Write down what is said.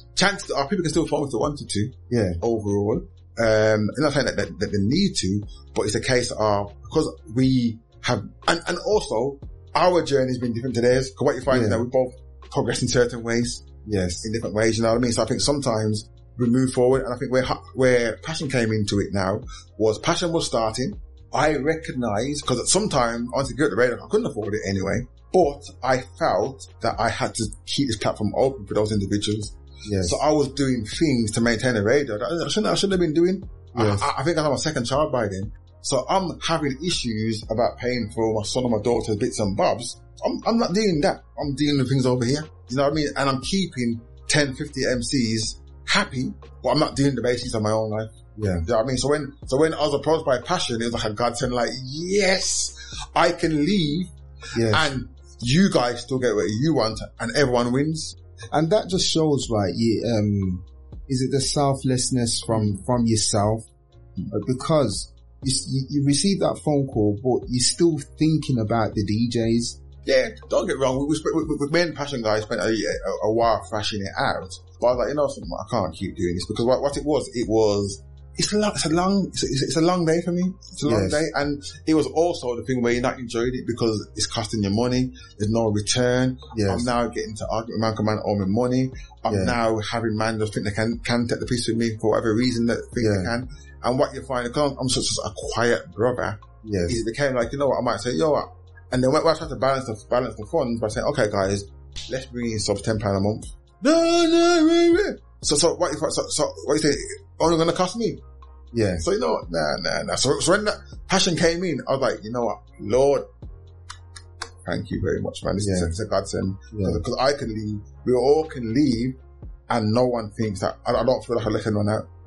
chances are people can still phone if they wanted to Yeah. overall. Um, I'm not saying that, that, that they need to, but it's a case of, because we have, and, and also, our journey has been different to theirs. Because what you find is that we both progress in certain ways, Yes. in different ways, you know what I mean? So I think sometimes we move forward, and I think where, where passion came into it now was passion was starting. I recognized, because at some time, I wanted to go to the radio, I couldn't afford it anyway, but I felt that I had to keep this platform open for those individuals. Yes. So I was doing things to maintain the radio that I shouldn't, I shouldn't have been doing. Yes. I, I think I had my second child by then. So I'm having issues about paying for my son and my daughter's bits and bobs. I'm, I'm not doing that. I'm dealing with things over here. You know what I mean? And I'm keeping 10, 50 MCs happy, but I'm not doing the basics of my own life. yeah. You know what I mean? So when, so when I was approached by passion, it was like a godsend, like, yes, I can leave Yes. and you guys still get what you want and everyone wins. and that just shows right you um is it the selflessness from from yourself because you, you, receive that phone call but you're still thinking about the djs Yeah, don't get wrong. We, we, we, we, me and Passion Guy spent a, a, a while thrashing it out. But I was like, you know something, I can't keep doing this because what, what it was, it was, it's a long, it's a long, it's a, it's a- long day for me. It's a long Yes. day. And it was also the thing where you're not enjoying it because it's costing you money. There's no return. yes I'm now getting to argument man can man owe me money. I'm Yeah. now having man just think they can, can take the piece with me for whatever reason that think they can. And what you find, because I'm such a quiet brother, yes it became like, you know what, I might say, yo, what? And then when I tried to balance the, balance the funds by saying, okay, guys, let's bring in subs £10 a month. No, no, no, no. So, so what if, so, so what you say, oh, only gonna cost me? yeah So, you know what, nah, nah, nah. So, so when that passion came in, I was like, you know what, Lord, thank you very much, man. This is Yeah. a, a godsend. yeah Because I can leave, we all can leave, and no one thinks that, I, I don't feel like I left anyone out.